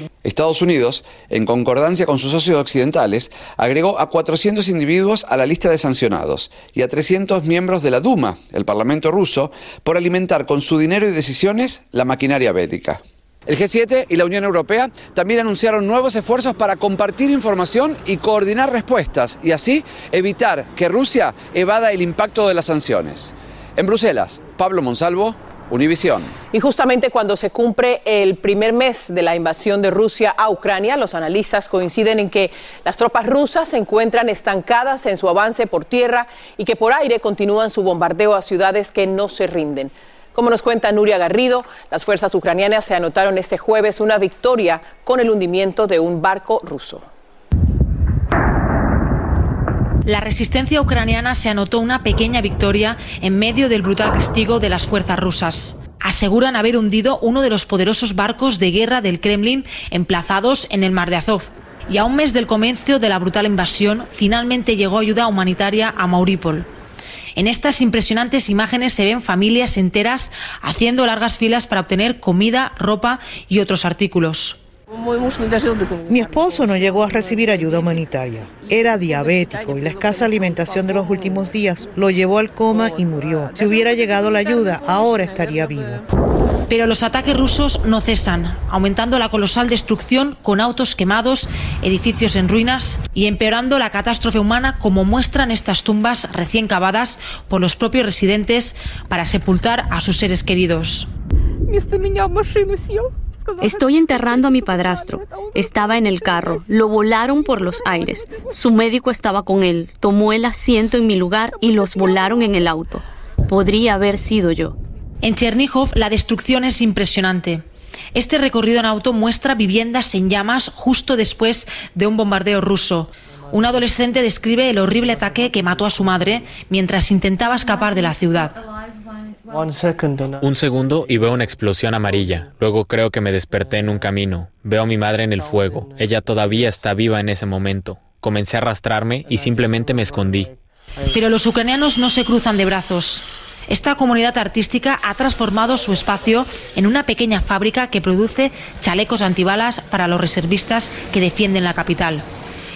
Estados Unidos, en concordancia con sus socios occidentales, agregó a 400 individuos a la lista de sancionados y a 300 miembros de la Duma, el Parlamento ruso, por alimentar con su dinero y decisiones la maquinaria bélica. El G7 y la Unión Europea también anunciaron nuevos esfuerzos para compartir información y coordinar respuestas y así evitar que Rusia evada el impacto de las sanciones. En Bruselas, Pablo Monsalvo, Univisión. Y justamente cuando se cumple el primer mes de la invasión de Rusia a Ucrania, los analistas coinciden en que las tropas rusas se encuentran estancadas en su avance por tierra y que por aire continúan su bombardeo a ciudades que no se rinden. Como nos cuenta Nuria Garrido, las fuerzas ucranianas se anotaron este jueves una victoria con el hundimiento de un barco ruso. La resistencia ucraniana se anotó una pequeña victoria en medio del brutal castigo de las fuerzas rusas. Aseguran haber hundido uno de los poderosos barcos de guerra del Kremlin emplazados en el mar de Azov. Y a un mes del comienzo de la brutal invasión, finalmente llegó ayuda humanitaria a Mauripol. En estas impresionantes imágenes se ven familias enteras haciendo largas filas para obtener comida, ropa y otros artículos. Mi esposo no llegó a recibir ayuda humanitaria. Era diabético y la escasa alimentación de los últimos días lo llevó al coma y murió. Si hubiera llegado la ayuda, ahora estaría vivo. Pero los ataques rusos no cesan, aumentando la colosal destrucción con autos quemados, edificios en ruinas y empeorando la catástrofe humana como muestran estas tumbas recién cavadas por los propios residentes para sepultar a sus seres queridos. Estoy enterrando a mi padrastro. Estaba en el carro. Lo volaron por los aires. Su médico estaba con él. Tomó el asiento en mi lugar y los volaron en el auto. Podría haber sido yo. En Chernihiv la destrucción es impresionante. Este recorrido en auto muestra viviendas en llamas justo después de un bombardeo ruso. Un adolescente describe el horrible ataque que mató a su madre mientras intentaba escapar de la ciudad. Un segundo y veo una explosión amarilla. Luego creo que me desperté en un camino. Veo a mi madre en el fuego. Ella todavía está viva en ese momento. Comencé a arrastrarme y simplemente me escondí. Pero los ucranianos no se cruzan de brazos. Esta comunidad artística ha transformado su espacio en una pequeña fábrica que produce chalecos antibalas para los reservistas que defienden la capital.